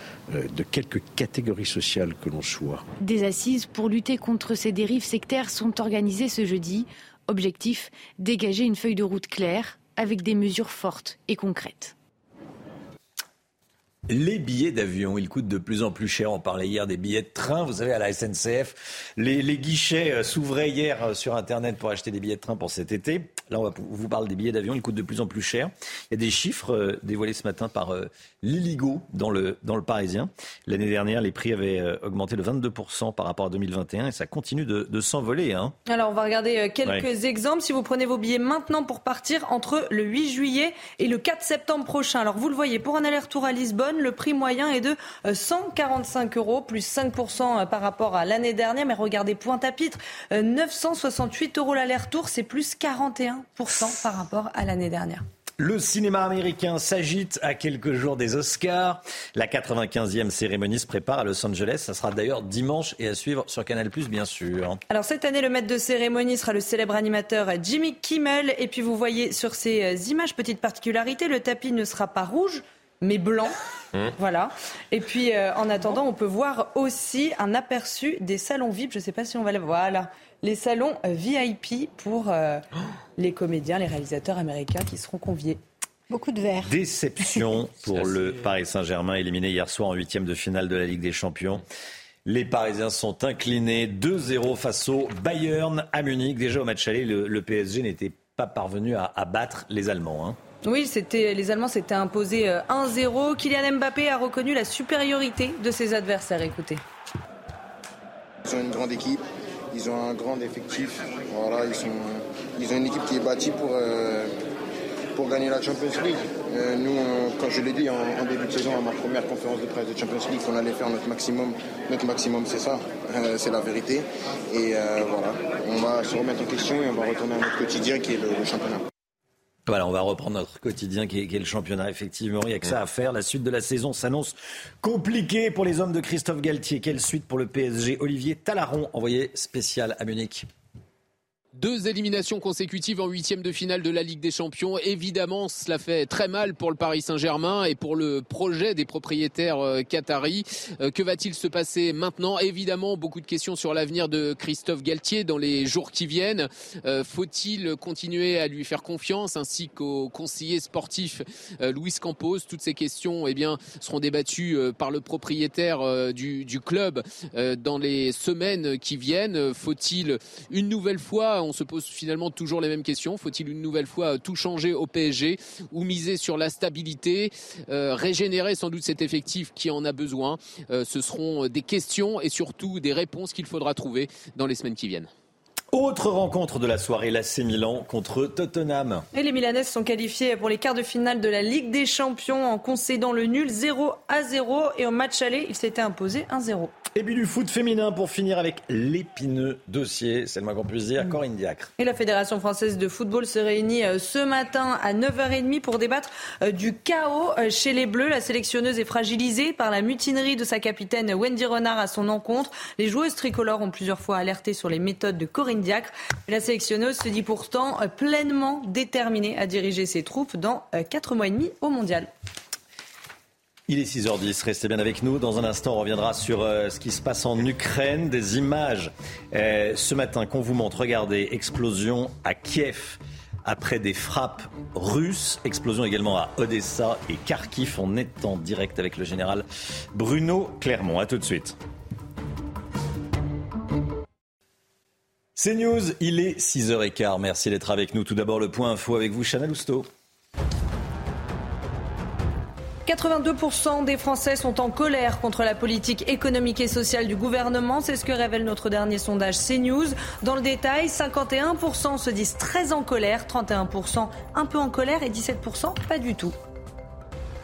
euh, de quelque catégorie sociale que l'on soit. Des assises pour lutter contre ces dérives sectaires sont organisées ce jeudi. Objectif, dégager une feuille de route claire avec des mesures fortes et concrètes. Les billets d'avion, ils coûtent de plus en plus cher. On parlait hier des billets de train. Vous savez, à la SNCF, les, guichets euh, s'ouvraient hier euh, sur Internet pour acheter des billets de train pour cet été. Là, on, vous parle des billets d'avion. Ils coûtent de plus en plus cher. Il y a des chiffres euh, dévoilés ce matin par l'Illigo dans le, dans le Parisien. L'année dernière, les prix avaient augmenté de 22% par rapport à 2021 et ça continue de, s'envoler. Hein. Alors, on va regarder quelques exemples. Si vous prenez vos billets maintenant pour partir entre le 8 juillet et le 4 septembre prochain. Alors, vous le voyez, pour un aller-retour à Lisbonne, le prix moyen est de 145 euh, euros, plus 5% euh, par rapport à l'année dernière. Mais regardez, point à pitre, 968 euh, euros l'aller-retour, c'est plus 41% par rapport à l'année dernière. Le cinéma américain s'agite à quelques jours des Oscars. La 95e cérémonie se prépare à Los Angeles. Ça sera d'ailleurs dimanche et à suivre sur Canal+, bien sûr. Alors cette année, le maître de cérémonie sera le célèbre animateur Jimmy Kimmel. Et puis vous voyez sur ces euh, images, petite particularité, le tapis ne sera pas rouge, mais blanc. Mmh. Voilà. Et puis, euh, en attendant, on peut voir aussi un aperçu des salons VIP. Je ne sais pas si on va le voir. Voilà. Les salons euh, VIP pour euh, les comédiens, les réalisateurs américains qui seront conviés. Beaucoup de verre. Déception pour le Paris Saint-Germain, éliminé hier soir en huitième de finale de la Ligue des Champions. Les Parisiens sont inclinés 2-0 face au Bayern à Munich. Déjà au match aller, le, le PSG n'était pas parvenu à, à battre les Allemands. hein. Oui, c'était les Allemands s'étaient imposés euh, 1-0. Kylian Mbappé a reconnu la supériorité de ses adversaires. Écoutez. Ils ont une grande équipe, ils ont un grand effectif. Voilà, ils, sont, ils ont une équipe qui est bâtie pour, euh, pour gagner la Champions League. Euh, nous, quand je l'ai dit en, début de saison à ma première conférence de presse de Champions League, qu'on allait faire notre maximum. Notre maximum, c'est ça, Euh, c'est la vérité. Et euh, voilà, on va se remettre en question et on va retourner à notre quotidien qui est le championnat. Voilà, on va reprendre notre quotidien qui est, le championnat. Effectivement, il n'y a que ça à faire. La suite de la saison s'annonce compliquée pour les hommes de Christophe Galtier. Quelle suite pour le PSG Olivier Talaron, envoyé spécial à Munich. Deux éliminations consécutives en huitième de finale de la Ligue des Champions. Évidemment, cela fait très mal pour le Paris Saint-Germain et pour le projet des propriétaires euh, qataris. Euh, que va-t-il se passer maintenant? Évidemment, beaucoup de questions sur l'avenir de Christophe Galtier dans les jours qui viennent. Euh, Faut-il continuer à lui faire confiance ainsi qu'au conseiller sportif Luis Campos? Toutes ces questions eh bien, seront débattues par le propriétaire du, club dans les semaines qui viennent. Faut-il une nouvelle fois, on se pose finalement toujours les mêmes questions, faut-il une nouvelle fois tout changer au PSG ou miser sur la stabilité, euh, régénérer sans doute cet effectif qui en a besoin? Euh, Ce seront des questions et surtout des réponses qu'il faudra trouver dans les semaines qui viennent. Autre rencontre de la soirée, l'AC Milan contre Tottenham. Et les Milanaises sont qualifiées pour les quarts de finale de la Ligue des Champions en concédant le nul 0 à 0. Et au match aller, ils s'étaient imposés 1-0. Et puis du foot féminin pour finir avec l'épineux dossier, c'est le moins qu'on puisse dire, Corinne Diacre. Et la Fédération française de football se réunit euh, ce matin à 9h30 pour débattre euh, du chaos euh, chez les Bleus. La sélectionneuse est fragilisée par la mutinerie de sa capitaine Wendy Renard à son encontre. Les joueuses tricolores ont plusieurs fois alerté sur les méthodes de Corinne La sélectionneuse se dit pourtant euh, pleinement déterminée à diriger ses troupes dans 4 mois et demi au mondial. Il est 6h10, restez bien avec nous. Dans un instant, on reviendra sur euh, ce qui se passe en Ukraine, des images euh, ce matin qu'on vous montre. Regardez, explosion à Kiev après des frappes russes, explosion également à Odessa et Kharkiv. On est en direct avec le général Bruno Clermont. À tout de suite. C'est News, il est 6h15. Merci d'être avec nous. Tout d'abord, le point info avec vous, Chanel Housteau. 82% des Français sont en colère contre la politique économique et sociale du gouvernement. C'est ce que révèle notre dernier sondage CNews. Dans le détail, 51% se disent très en colère, 31% un peu en colère et 17% pas du tout.